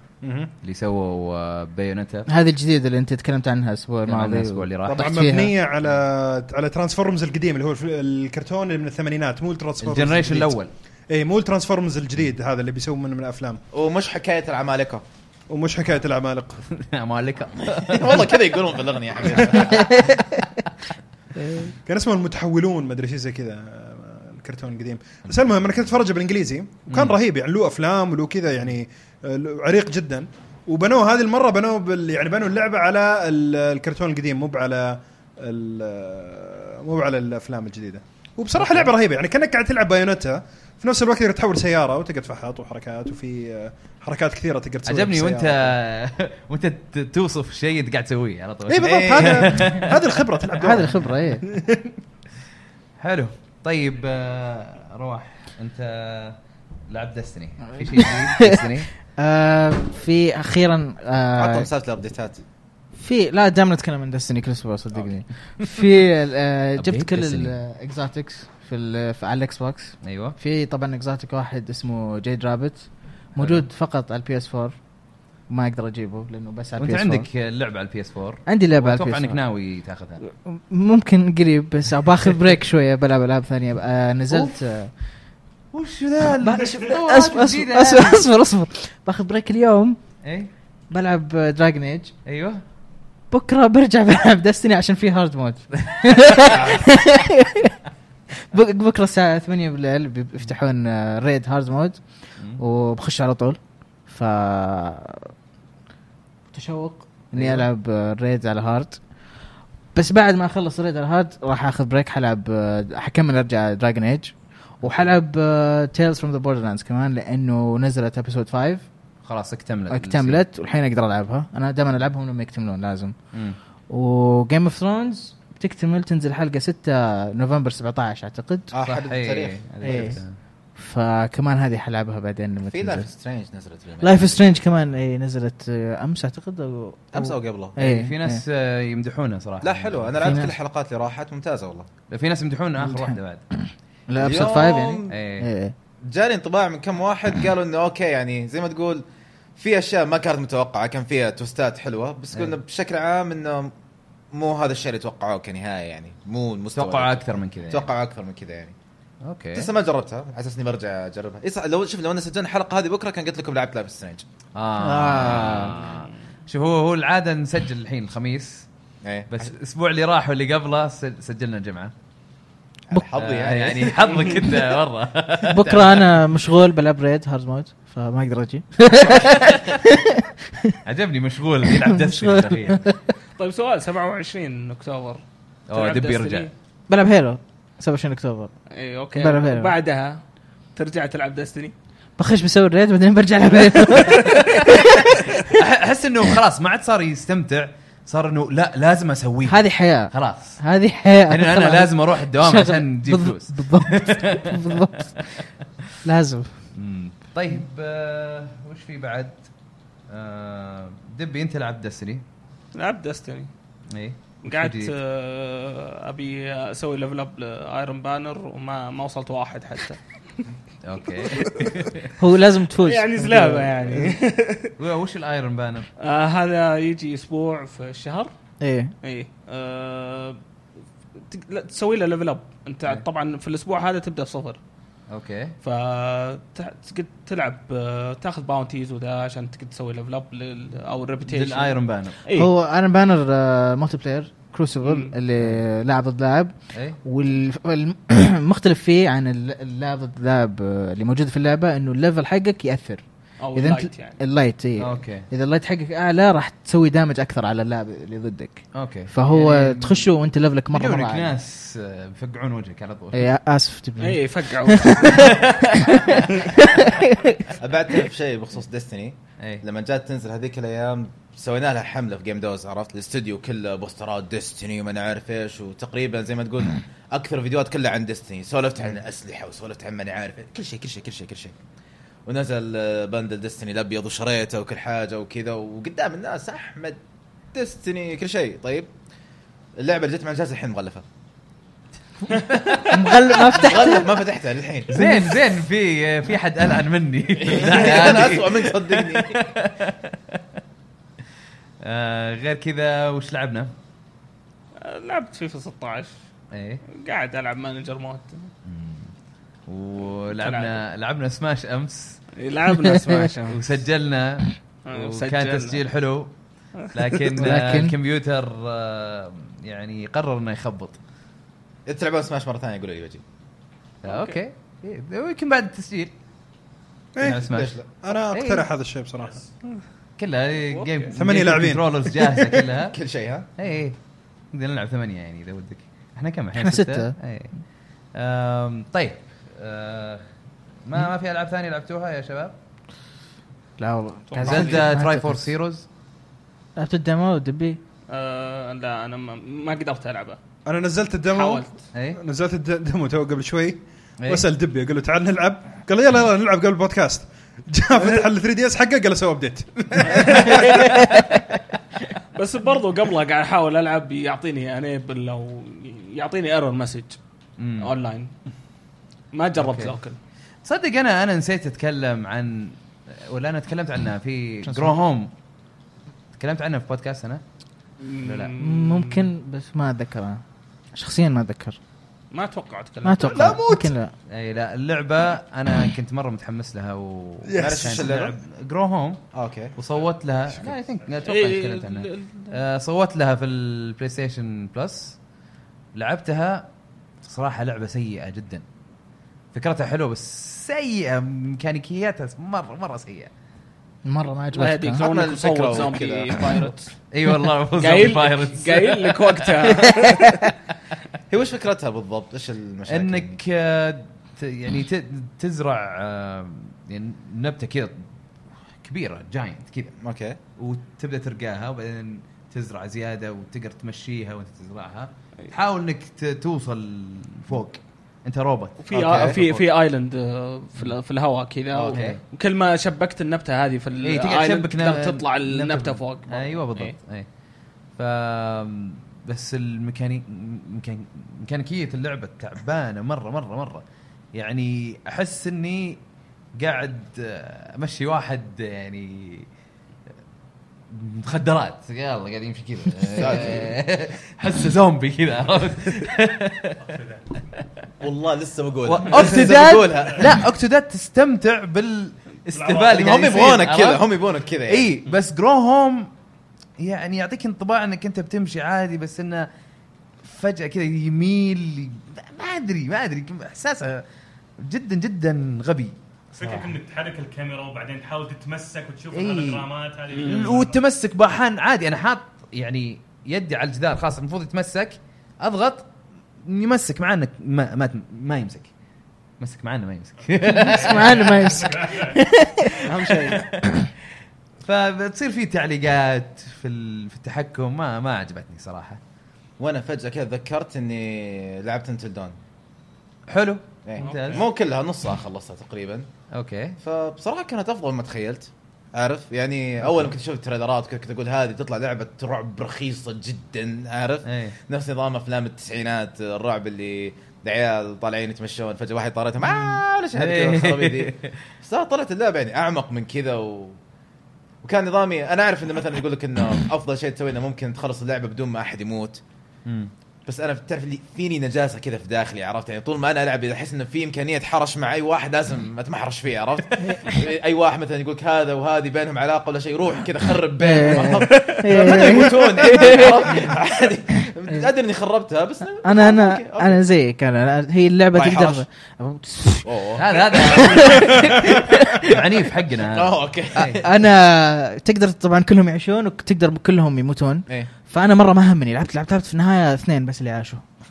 اللي سووا آه، بايونيتا هذه الجديده اللي انت تكلمت عنها الاسبوع الماضي الاسبوع اللي راح طبعا طحت فيها. مبنيه على على ترانسفورمز القديم اللي هو الف- الكرتون اللي من الثمانينات مو الترانسفورمز الجنريشن الجديد. الاول اي مو الترانسفورمرز الجديد هذا اللي بيسووا منه من الافلام ومش حكايه العمالقه ومش حكايه العمالقه مالك والله كذا يقولون في الاغنيه حقيقة. كان اسمه المتحولون ما ادري شيء زي كذا آه، الكرتون القديم بس المهم انا كنت اتفرجه بالانجليزي وكان رهيب يعني له افلام وله كذا يعني آه، له- عريق جدا وبنوه هذه المره بنوه بال يعني بنوا اللعبه على ال- الكرتون القديم مو على ال- مو على الافلام الجديده وبصراحه لعبه رهيبه يعني كانك قاعد تلعب بايونتا في نفس الوقت تقدر تحول سياره وتقدر تفحط وحركات وفي آه، حركات كثيره تقدر تسويها عجبني بالسيارة. وانت وانت ت- توصف شيء انت قاعد تسويه على اي إيه، طول إيه، إيه، بالضبط هذا هذه الخبره تلعب هذه إيه. الخبره اي حلو طيب آه، رواح انت لعب دستني في شيء جديد دستني آه، في اخيرا آه، عطهم سالفه الابديتات في لا دائما نتكلم عن دستني كل اسبوع صدقني في آه، جبت Update كل Destiny. الاكزاتكس في ال- في- على الاكس بوكس ايوه في طبعا اكزاتيك واحد اسمه جيد رابت موجود فقط على البي اس 4 ما اقدر اجيبه لانه بس على وانت البي اس عندك 4 اللعبه على البي اس 4 عندي لعبه على اتوقع البي انك اس 4 ناوي تاخذها ممكن قريب بس باخذ بريك شويه بلعب العاب ثانيه آه، نزلت آه، وش ذا اصبر اصبر اصبر اصبر اصبر باخذ بريك اليوم اي بلعب دراجن ايج ايوه بكره برجع بلعب دستني عشان في هارد مود بك- بكره الساعه 8 بالليل بيفتحون آه، ريد هارد مود مم. وبخش على طول ف تشوق اني أيوة. العب آه، ريد على هارد بس بعد ما اخلص ريد على هارد راح اخذ بريك حلعب آه، حكمل ارجع دراجون ايج وحلعب آه، تيلز فروم ذا بوردر لاندز كمان لانه نزلت ابيسود 5 خلاص اكتملت اكتملت والحين اقدر العبها انا دائما العبهم لما يكتملون لازم مم. وجيم اوف ثرونز تكتمل تنزل حلقه 6 نوفمبر 17 اعتقد اه صح، حدد إيه، التاريخ هذا إيه. شفته. فكمان هذه حلعبها بعدين لما في تنزل لايف سترينج نزلت remake. لايف سترينج كمان اي نزلت آه، امس اعتقد او امس او قبله اي في ناس آه، يمدحونه صراحه لا حلو انا في لعبت ناس- كل الحلقات اللي راحت ممتازه والله في ناس يمدحونه اخر يمدحون. واحده بعد لا ابسط اليوم 5 يعني ايه اي جاني انطباع من كم واحد قالوا انه اوكي يعني زي ما تقول في اشياء ما كانت متوقعه كان فيها توستات حلوه بس إيه. قلنا بشكل عام انه مو هذا الشيء اللي توقعوه كنهايه يعني مو المستوى توقع اكثر من كذا يعني. توقع اكثر من كذا يعني اوكي لسه ما جربتها على اساس اني برجع اجربها إيه صح، لو شوف لو انا سجلنا الحلقه هذه بكره كان قلت لكم لعبت لايف سترينج آه. آه. شوف هو هو العاده نسجل الحين الخميس ايه بس الاسبوع اللي راح واللي قبله سج- سجلنا الجمعه على حظي آه، يعني, يعني حظك انت مره بكره انا مشغول بلعب ريد هارد مود فما اقدر اجي عجبني مشغول يلعب دستني الأخير. طيب سؤال 27 اكتوبر اوه تلعب دبي يرجع Destiny؟ بلعب هيلو 27 اكتوبر اي اوكي بلعب هيلو. بعدها ترجع تلعب دستني بخش بسوي الريد بعدين برجع العب هيلو أح- احس انه خلاص ما عاد صار يستمتع صار انه لا لازم اسويه هذه حياه خلاص هذه حياه يعني انا خلاص. لازم اروح الدوام شغل. عشان نجيب بالض- فلوس بالضبط بالضبط لازم طيب آه، وش في بعد؟ آه، دبي انت لعبت دستني لعب دستني اي وش قعدت جديد؟ آه، ابي اسوي ليفل اب لايرون بانر وما ما وصلت واحد حتى اوكي هو لازم تفوز يعني زلابه يعني وش الايرون بانر؟ آه هذا يجي اسبوع في الشهر ايه اي آه تق- لا، تسوي له ليفل اب انت إيه. طبعا في الاسبوع هذا تبدا بصفر اوكي فتقعد تلعب آه، تاخذ باونتيز وذا عشان تقدر تسوي ليفل اب لل- إيه، او الريبيتيشن للايرون بانر اي هو انا بانر آه، ملتي بلاير كروسيبل مم. اللي لاعب ضد لاعب اي والمختلف فيه عن ال- اللاعب ضد لاعب آه، اللي موجود في اللعبه انه الليفل حقك ياثر او اذا انت لايت يعني اللايت اي اوكي اذا اللايت إيه. حقك اعلى راح تسوي دامج اكثر على اللاعب اللي ضدك اوكي فهو يعني تخشه وانت ليفلك مره مره يجونك عالي. إيه، ناس آه، بيفقعون وجهك على طول اي اسف تبني اي فقعوا بعد تعرف يعني شيء بخصوص ديستني اي لما جات تنزل هذيك الايام سوينا لها حمله في جيم دوز عرفت الاستوديو كله بوسترات ديستني وما انا عارف ايش وتقريبا زي ما تقول اكثر فيديوهات كلها عن ديستني سولفت عن الاسلحه وسولفت عن ما انا عارف إيه. كل شيء كل شيء كل شيء كل شيء ونزل آه، بندل ديستني الابيض وشريته وكل حاجه وكذا وقدام الناس احمد ديستني كل شيء طيب اللعبه اللي جت مع الجهاز الحين مغلفه مغلق ما فتحت مغلف ما فتحتها للحين زين زين في في حد العن مني يعني. انا اسوء منك صدقني آه، غير كذا وش لعبنا؟ لعبت فيفا 16 اي قاعد العب مانجر مود ولعبنا لعبنا سماش امس لعبنا سماش وسجلنا وكان آه، وسجلنا. تسجيل حلو لكن آه، ولكن- الكمبيوتر آه، يعني قرر انه يخبط تلعبون سماش مره ثانيه قولوا لي بجي آه، اوكي إيه، يمكن بعد التسجيل إيه، نلعب سماش ليش لا؟ انا اقترح هذا الشيء بصراحه كلها إيه، أوكي. جيم ثمانية لاعبين. كنترولرز جاهزه كلها كل شيء ها اي اي نقدر نلعب ثمانية يعني اذا ودك احنا كم الحين إحنا اي أم، طيب أه، ما ما في العاب ثانيه لعبتوها يا شباب؟ لا والله زلدا تراي فور سيروز لعبت الدمو ودبي آه لا انا ما, ما قدرت العبه انا نزلت الدمو حاولت اي نزلت الدمو تو قبل شوي إيه. واسال دبي اقول له تعال نلعب قال لي يلا يلا نلعب قبل البودكاست جاء فتح ال 3 دي اس حقه قال سوى ابديت بس برضو قبلها قاعد احاول العب يعطيني انيبل او يعطيني ايرور مسج مم. اونلاين ما جربت أوكي. لوكل تصدق انا انا نسيت اتكلم عن ولا انا تكلمت عنها في جرو هوم تكلمت عنها في بودكاست انا لا لا. ممكن بس ما اتذكر أنا. شخصيا ما اتذكر ما اتوقع اتكلم ما اتوقع لا ممكن لا اي إيه، لا اللعبه انا كنت مره متحمس لها و معلش، إيش اللعبة؟ جرو هوم اوكي وصوت لها لا اي ثينك اتوقع إيه، تكلمت عنها ال- آه، صوت لها في البلاي ستيشن بلس لعبتها صراحة لعبة سيئة جدا فكرتها حلوة بس سيئة ميكانيكياتها مرة مرة سيئة مره ما الله عجبتك يهديك ها؟ أما كونك الفكرة مصوت وكذا. زومبي بايرتس اي والله قايل بايرتس قايل لك وقتها هي وش فكرتها بالضبط؟ ايش المشاكل؟ انك آه، ت- يعني ت- تزرع آه، يعني نبتة كذا كبيرة جاينت كذا اوكي وتبدا ترقاها وبعدين تزرع زياده وتقدر تمشيها وانت تزرعها حاول انك ت- توصل فوق انت روبوت وفي أوكي. في في ايلاند آه، في ال- في الهواء كذا أوكي. وكل ما شبكت النبته هذه في اي تقعد الايلاند تشبك تقدر نا- تطلع نبتة النبته فوق. فوق ايوه بالضبط إيه. اي ف بس الميكاني ميكان- ميكانيكيه اللعبه تعبانه مره مره مره يعني احس اني قاعد آه، امشي واحد يعني مخدرات يلا قاعد يمشي كذا آه، احسه زومبي كذا عرفت؟ والله لسه بقولها لسه اوكتوداد بقولها لا اوكتوداد تستمتع بالاستهبال اللي قاعد هم يصير، يبغونك كذا عرفت؟ هم يبغونك كذا يعني. اي إيه، بس جرو هوم يعني يعطيك انطباع انك انت بتمشي عادي بس انه فجاه كذا يميل ما ادري ما ادري احساسه جدا جدا غبي فكرك انك تحرك الكاميرا وبعدين تحاول تتمسك وتشوف إي. الهولوجرامات هذه والتمسك باحان عادي انا حاط يعني يدي على الجدار خلاص المفروض يتمسك اضغط يمسك معانا ما ما, ما يمسك مسك معانا ما يمسك معنا ما يمسك اهم شيء فبتصير في تعليقات في ال- في التحكم ما ما عجبتني صراحه وانا فجاه كذا تذكرت اني لعبت انتل دون حلو إيه. ممتاز. مو كلها نصها خلصتها تقريبا اوكي فبصراحه كانت افضل ما تخيلت عارف يعني اول ما كنت اشوف التريلرات كنت كنت اقول هذه تطلع لعبه رعب رخيصه جدا عارف ايه نفس نظام افلام التسعينات الرعب اللي العيال طالعين يتمشون فجاه واحد طارتهم آه ولا شيء هذه كذا الخرابيط دي. بس لا، طلعت اللعبه يعني اعمق من كذا و... وكان نظامي انا اعرف انه مثلا يقول لك انه افضل شيء تسويه انه ممكن تخلص اللعبه بدون ما احد يموت مم. بس انا تعرف اللي فيني نجاسه كذا في داخلي عرفت يعني طول ما انا العب اذا احس انه في امكانيه اتحرش مع اي واحد لازم اتمحرش فيه عرفت اي واحد مثلا يقول لك هذا وهذه بينهم علاقه ولا شيء روح كذا خرب بينهم عرفت؟ إيه. ما يموتون عادي ادري اني خربتها بس انا أوكي، انا أوكي. انا زيك انا أنا- هي اللعبه رايح تقدر اوه هذا هذا عنيف آه. حقنا أوه، اوكي هذا. انا تقدر طبعا كلهم يعيشون وتقدر كلهم يموتون إيه. فانا مره ما همني لعبت لعبت لعبت في النهايه اثنين بس اللي عاشوا